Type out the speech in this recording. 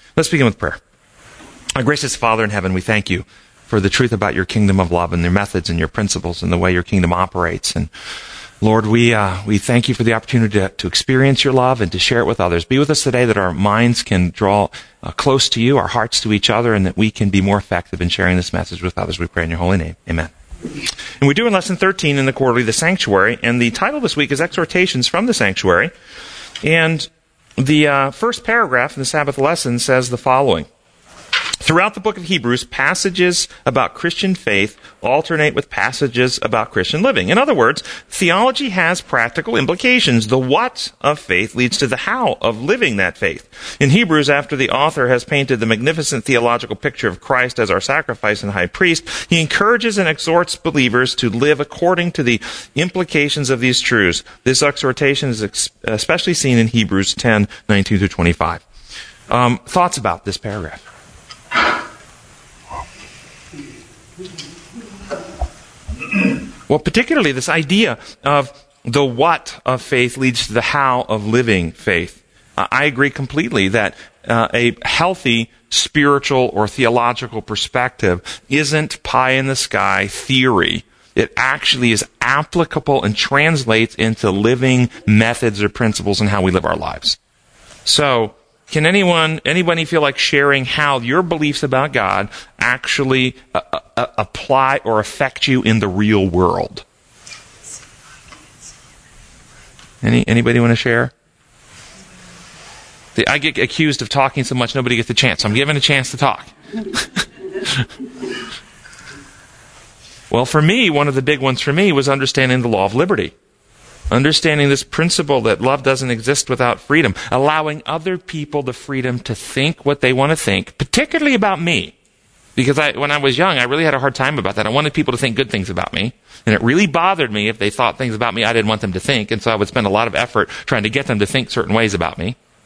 Let's begin with prayer. Our gracious Father in heaven, we thank you for the truth about your kingdom of love and your methods and your principles and the way your kingdom operates. And Lord, we uh, we thank you for the opportunity to, to, experience your love and to share it with others. Be with us today that our minds can draw uh, close to you, our hearts to each other, and that we can be more effective in sharing this message with others. We pray in your holy name. Amen. And we do in lesson 13 in the quarterly, the sanctuary, and the title this week is Exhortations from the Sanctuary. And the uh, first paragraph in the Sabbath lesson says the following. Throughout the book of Hebrews, passages about Christian faith alternate with passages about Christian living. In other words, theology has practical implications. The what of faith leads to the how of living that faith. In Hebrews, after the author has painted the magnificent theological picture of Christ as our sacrifice and high priest, he encourages and exhorts believers to live according to the implications of these truths. This exhortation is especially seen in Hebrews 10, 19 through 25. Um, thoughts about this paragraph? Well, particularly this idea of the what of faith leads to the how of living faith. I agree completely that uh, a healthy spiritual or theological perspective isn't pie in the sky theory. It actually is applicable and translates into living methods or principles in how we live our lives. So, can anyone, anybody feel like sharing how your beliefs about God actually uh, uh, uh, apply or affect you in the real world? Any, anybody want to share? The, I get accused of talking so much nobody gets a chance. I'm given a chance to talk. well, for me, one of the big ones for me was understanding the law of liberty. Understanding this principle that love doesn't exist without freedom, allowing other people the freedom to think what they want to think, particularly about me. Because I, when I was young, I really had a hard time about that. I wanted people to think good things about me. And it really bothered me if they thought things about me I didn't want them to think. And so I would spend a lot of effort trying to get them to think certain ways about me.